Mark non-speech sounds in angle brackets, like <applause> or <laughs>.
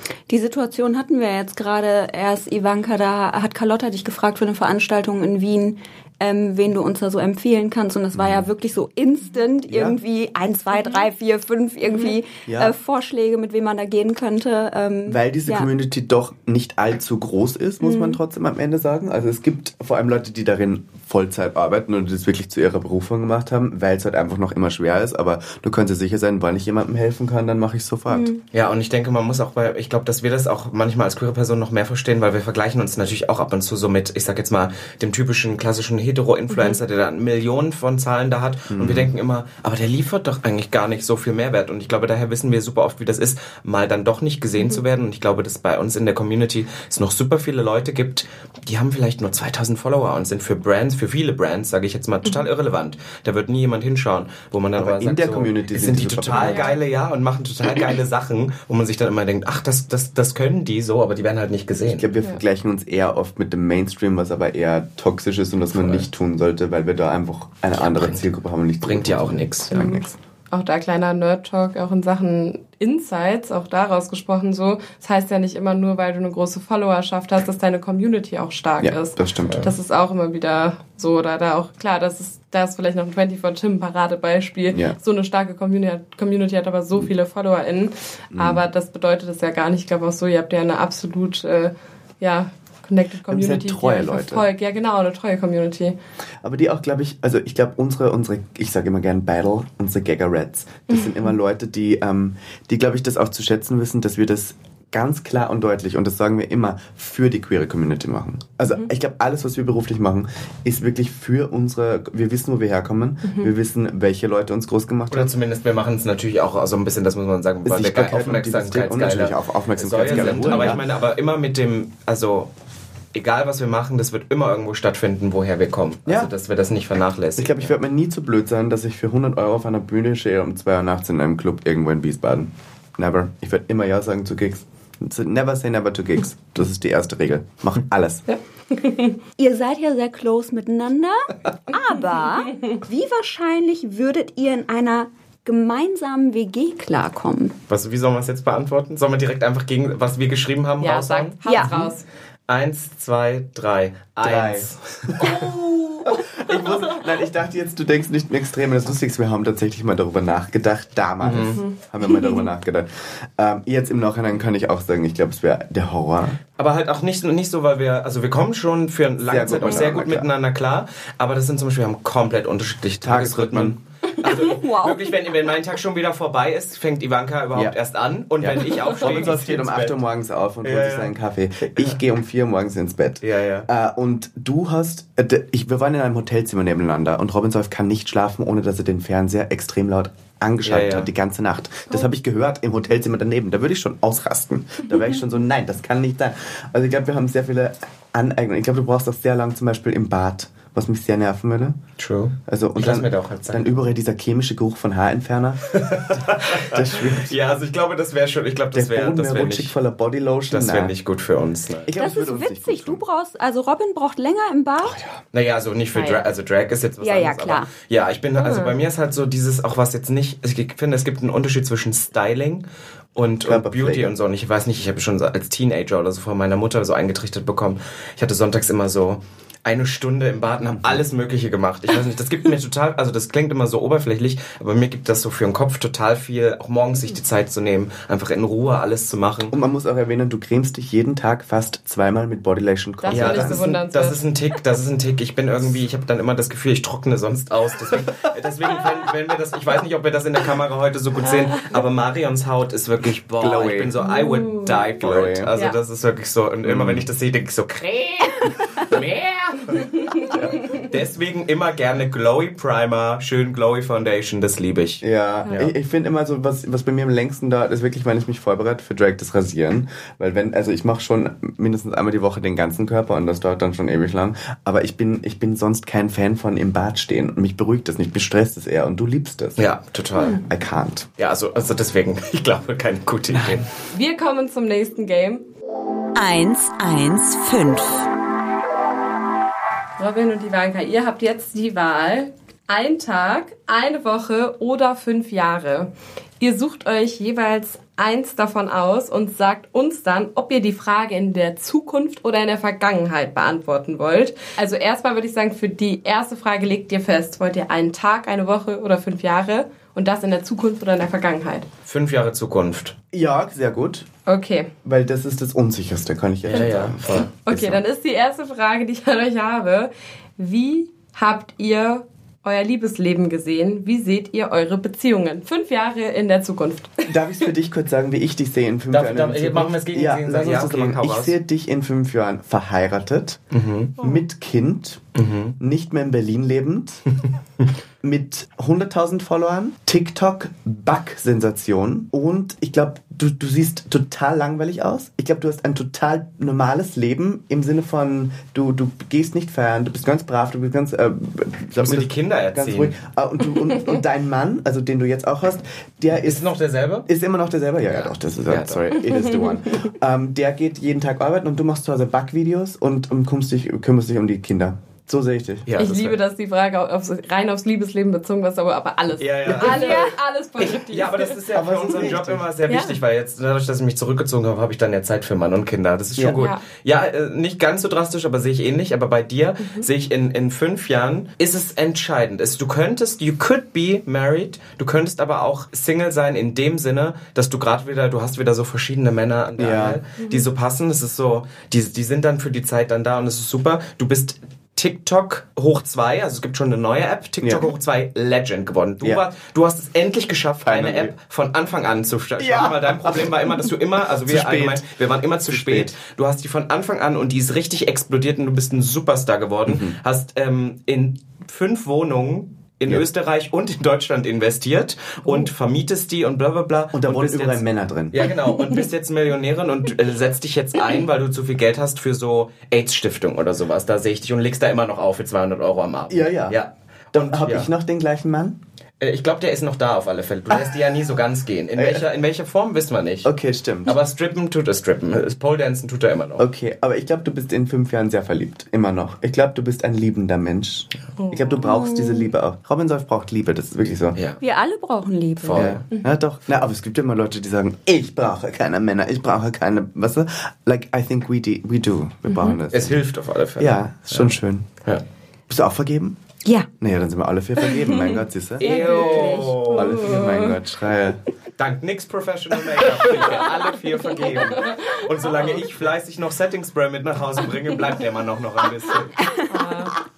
Die Situation hatten wir jetzt gerade erst, Ivanka, da hat Carlotta dich gefragt für eine Veranstaltung in Wien, ähm, wen du uns da so empfehlen kannst. Und das war ja mhm. wirklich so instant ja. irgendwie ein, zwei, mhm. drei, vier, fünf irgendwie ja. äh, Vorschläge, mit wem man da gehen könnte. Ähm, Weil diese ja. Community doch nicht allzu groß ist, muss mhm. man trotzdem am Ende sagen. Also es gibt vor allem Leute, die darin Vollzeit arbeiten und das wirklich zu ihrer Berufung gemacht haben, weil es halt einfach noch immer schwer ist. Aber du kannst dir sicher sein, wann ich jemandem helfen kann, dann mache ich sofort. Mhm. Ja, und ich denke, man muss auch bei, ich glaube, dass wir das auch manchmal als queere Person noch mehr verstehen, weil wir vergleichen uns natürlich auch ab und zu so mit, ich sag jetzt mal, dem typischen klassischen Hetero-Influencer, mhm. der dann Millionen von Zahlen da hat. Mhm. Und wir mhm. denken immer, aber der liefert doch eigentlich gar nicht so viel Mehrwert. Und ich glaube, daher wissen wir super oft, wie das ist, mal dann doch nicht gesehen mhm. zu werden. Und ich glaube, dass bei uns in der Community es noch super viele Leute gibt, die haben vielleicht nur 2000 Follower und sind für Brands, für viele Brands, sage ich jetzt mal, total mhm. irrelevant. Da wird nie jemand hinschauen, wo man dann aber, aber in sagt, der so, Community sind die, die total geile, ja, und machen total geile Sachen, wo man sich dann immer denkt, ach, das, das, das können die so, aber die werden halt nicht gesehen. Ich glaube, wir ja. vergleichen uns eher oft mit dem Mainstream, was aber eher toxisch ist und was man nicht tun sollte, weil wir da einfach eine ja, andere bringt, Zielgruppe haben und nicht bringt ja auch nichts. Ja. Auch da kleiner Nerd Talk, auch in Sachen Insights, auch daraus gesprochen so. Das heißt ja nicht immer nur, weil du eine große Followerschaft hast, dass deine Community auch stark ja, ist. Das stimmt. Das ist auch immer wieder so, oder da auch klar, das ist, da ist vielleicht noch ein 24 Tim Paradebeispiel. Ja. So eine starke Community, Community hat aber so viele FollowerInnen. Mhm. Aber das bedeutet es ja gar nicht. Ich glaube auch so, ihr habt ja eine absolut, äh, ja, Connected Community. Ja treue Leute. Verfolgt. Ja, genau, eine treue Community. Aber die auch, glaube ich, also ich glaube, unsere, unsere, ich sage immer gern Battle, unsere Gagger Rats, das sind immer Leute, die, ähm, die glaube ich, das auch zu schätzen wissen, dass wir das ganz klar und deutlich, und das sagen wir immer, für die queere Community machen. Also mhm. ich glaube, alles, was wir beruflich machen, ist wirklich für unsere, wir wissen, wo wir herkommen, mhm. wir wissen, welche Leute uns groß gemacht Oder haben. Oder zumindest, wir machen es natürlich auch so ein bisschen, das muss man sagen, weil wir Aufmerksamkeitsgeile auch Aufmerksamkeitsgeile sind. Aber ich meine, aber immer mit dem, also egal was wir machen, das wird immer irgendwo stattfinden, woher wir kommen. Also, ja. dass wir das nicht vernachlässigen. Ich glaube, ich werde mir nie zu blöd sein, dass ich für 100 Euro auf einer Bühne stehe um 2 Uhr nachts in einem Club irgendwo in Wiesbaden. Never. Ich werde immer Ja sagen zu Gigs. Never say never to Gigs. Das ist die erste Regel. Mach alles. Ja. <laughs> ihr seid ja sehr close miteinander, aber wie wahrscheinlich würdet ihr in einer gemeinsamen WG klarkommen? Was, wie sollen wir es jetzt beantworten? Sollen wir direkt einfach gegen, was wir geschrieben haben, ja, raussagen? Ja, raus. Eins, zwei, drei. Eins. Oh. <laughs> ich muss, nein, ich dachte jetzt, du denkst nicht im Extrem. Das Lustigste, wir haben tatsächlich mal darüber nachgedacht. Damals mhm. haben wir mal darüber nachgedacht. Ähm, jetzt im Nachhinein kann ich auch sagen, ich glaube, es wäre der Horror. Aber halt auch nicht, nicht so, weil wir, also wir kommen schon für eine lange sehr Zeit auch sehr gut klar. miteinander klar. Aber das sind zum Beispiel, wir haben komplett unterschiedliche Tagesrhythmen. Also <laughs> wow. wirklich, wenn, wenn mein Tag schon wieder vorbei ist, fängt Ivanka überhaupt ja. erst an. Und ja. wenn ich aufstehe, Robinson steht um 8 Uhr morgens auf und holt ja, sich seinen Kaffee. Ich gehe um 4 Uhr morgens ins Bett. Ja, ja. Äh, und du hast, äh, ich, wir waren in einem Hotelzimmer nebeneinander und Robinson kann nicht schlafen, ohne dass er den Fernseher extrem laut angeschaltet ja, ja. hat die ganze Nacht. Das habe ich gehört im Hotelzimmer daneben. Da würde ich schon ausrasten. Da wäre ich schon so, nein, das kann nicht sein. Also ich glaube, wir haben sehr viele Aneignungen. Ich glaube, du brauchst auch sehr lang zum Beispiel im Bad was mich sehr nerven würde. True. Also, und ich dann, mir da auch halt Dann überall dieser chemische Geruch von Haarentferner. <laughs> das schwimmt. Ja, also ich glaube, das wäre schon, ich glaube, das wäre das wär nicht, voller Bodylotion. Das wäre nicht gut für uns. Ich glaub, das, das ist witzig. Du brauchst, also Robin braucht länger im Bad. Oh, ja. Naja, also nicht für Drag, also Drag ist jetzt was ja, anderes. Ja, klar. ja, ich bin, also ah. bei mir ist halt so dieses, auch was jetzt nicht, ich finde, es gibt einen Unterschied zwischen Styling und, und Beauty und so. Und ich weiß nicht, ich habe schon so als Teenager oder so von meiner Mutter so eingetrichtert bekommen. Ich hatte sonntags immer so eine Stunde im Bad und haben alles Mögliche gemacht. Ich weiß nicht, das gibt mir total, also das klingt immer so oberflächlich, aber mir gibt das so für den Kopf total viel, auch morgens sich die Zeit zu nehmen, einfach in Ruhe alles zu machen. Und man muss auch erwähnen, du cremst dich jeden Tag fast zweimal mit Bodylation Das ja, das, ist ein, das ist ein Tick, das ist ein Tick. Ich bin irgendwie, ich habe dann immer das Gefühl, ich trockne sonst aus. Deswegen, deswegen wenn, wenn wir das, ich weiß nicht, ob wir das in der Kamera heute so gut sehen, aber Marions Haut ist wirklich, boah, Glowy. ich bin so, I would die for Glowy. it. Also ja. das ist wirklich so, und immer wenn ich das sehe, denke ich so, Creme. <laughs> <laughs> Deswegen immer gerne Glowy Primer, schön Glowy Foundation, das liebe ich. Ja, ja. ich, ich finde immer so, was, was bei mir am längsten da ist wirklich, wenn ich mich vorbereite für Drag, das Rasieren. Weil wenn, also ich mache schon mindestens einmal die Woche den ganzen Körper und das dauert dann schon ewig lang. Aber ich bin, ich bin sonst kein Fan von im Bad stehen und mich beruhigt das nicht, mich stresst es eher und du liebst es. Ja, total. I can't. Ja, also, also deswegen, <laughs> ich glaube, keine gute Idee. Wir kommen zum nächsten Game. 115 Robin und Ivanka, ihr habt jetzt die Wahl. Ein Tag, eine Woche oder fünf Jahre. Ihr sucht euch jeweils eins davon aus und sagt uns dann, ob ihr die Frage in der Zukunft oder in der Vergangenheit beantworten wollt. Also erstmal würde ich sagen, für die erste Frage legt ihr fest, wollt ihr einen Tag, eine Woche oder fünf Jahre? Und das in der Zukunft oder in der Vergangenheit? Fünf Jahre Zukunft. Ja, sehr gut. Okay. Weil das ist das Unsicherste, kann ich ehrlich ja, sagen. Ja, voll. Okay, dann ist die erste Frage, die ich an euch habe. Wie habt ihr euer Liebesleben gesehen? Wie seht ihr eure Beziehungen? Fünf Jahre in der Zukunft. Darf ich es für dich kurz sagen, wie ich dich sehe in fünf darf, Jahren? Darf, in machen wir es gegen ja, lass uns ja, okay. machen. Ich sehe dich in fünf Jahren verheiratet, mhm. mit Kind, mhm. nicht mehr in Berlin lebend, <laughs> mit 100.000 Followern, TikTok, Back-Sensation und ich glaube, du, du siehst total langweilig aus. Ich glaube, du hast ein total normales Leben im Sinne von, du, du gehst nicht fern, du bist ganz brav, du bist ganz... Äh, ich muss die Kinder erziehen. Ah, und, du, und, und, <laughs> dein Mann, also den du jetzt auch hast, der ist... Ist noch derselbe? Ist immer noch derselbe? Ja, ja, doch, das ist... Ja, sorry, it is the one. <laughs> ähm, der geht jeden Tag arbeiten und du machst zu Hause Backvideos und, und kümmerst, dich, kümmerst dich um die Kinder. So sehe ich dich. Ja, ich das liebe, dass die Frage aufs, rein aufs Liebesleben bezogen war, aber, aber alles. Ja, ja. <laughs> Alles, alles positiv. Ja, aber das ist ja aber für unseren Job immer sehr wichtig, ja. weil jetzt, dadurch, dass ich mich zurückgezogen habe, habe ich dann ja Zeit für Mann und Kinder. Das ist schon ja. gut. Ja, ja äh, nicht ganz so drastisch, aber sehe ich ähnlich. Aber bei dir mhm. sehe ich in, in fünf Jahren, ist es entscheidend. Es, du könntest, you could be married, du könntest aber auch Single sein in dem Sinne, dass du gerade wieder, du hast wieder so verschiedene Männer an der ja. Angel, die so passen. Es ist so, die, die sind dann für die Zeit dann da und es ist super. Du bist TikTok hoch 2, also es gibt schon eine neue App, TikTok Ja. hoch 2 Legend geworden. Du, Ja. war, du hast es endlich geschafft, eine Finally. App von Anfang an zu starten. Ja. Weil dein Problem war immer, dass du immer, also wir allgemein, wir waren immer zu, spät. spät. Du hast die von Anfang an und die ist richtig explodiert und du bist ein Superstar geworden. Mhm. Hast ähm, in fünf Wohnungen in Ja. Österreich und in Deutschland investiert und vermietest die und bla bla bla. Und da wohnen überall jetzt- Männer drin. Ja, genau. Und bist jetzt Millionärin und äh, setzt dich jetzt ein, weil du zu viel Geld hast für so AIDS-Stiftung oder sowas. Da sehe ich dich und legst da immer noch auf für 200 Euro am Abend. Ja, ja. Ja. Dann habe ja. ich noch den gleichen Mann? Äh, Ich glaube, der ist noch da auf alle Fälle. Du lässt die ja nie so ganz gehen. In welcher, in welcher Form wissen wir nicht. Okay, stimmt. Aber strippen tut er strippen. Äh, Pole dancen tut er immer noch. Okay, aber ich glaube, du bist in fünf Jahren sehr verliebt. Immer noch. Ich glaube, du bist ein liebender Mensch. Ich glaube, du brauchst diese Liebe auch. Robin Solf braucht Liebe, das ist wirklich so. Ja. Wir alle brauchen Liebe. Voll. Ja. ja, doch. Na, aber es gibt immer Leute, die sagen, ich brauche keine Männer, ich brauche keine, weißt du? Like, I think we, de we do. Wir brauchen das. Es hilft auf alle Fälle. ja, ist schon schön. Ja. Bist du auch vergeben? Ja. Naja, dann sind wir alle vier vergeben, mein Gott, siehst du? <laughs> Ew. Alle vier, mein Gott, schreie. Dank nix Professional Make-up sind wir alle vier vergeben. Und solange ich fleißig noch Setting Spray mit nach Hause bringe, bleibt der Mann noch, noch ein bisschen.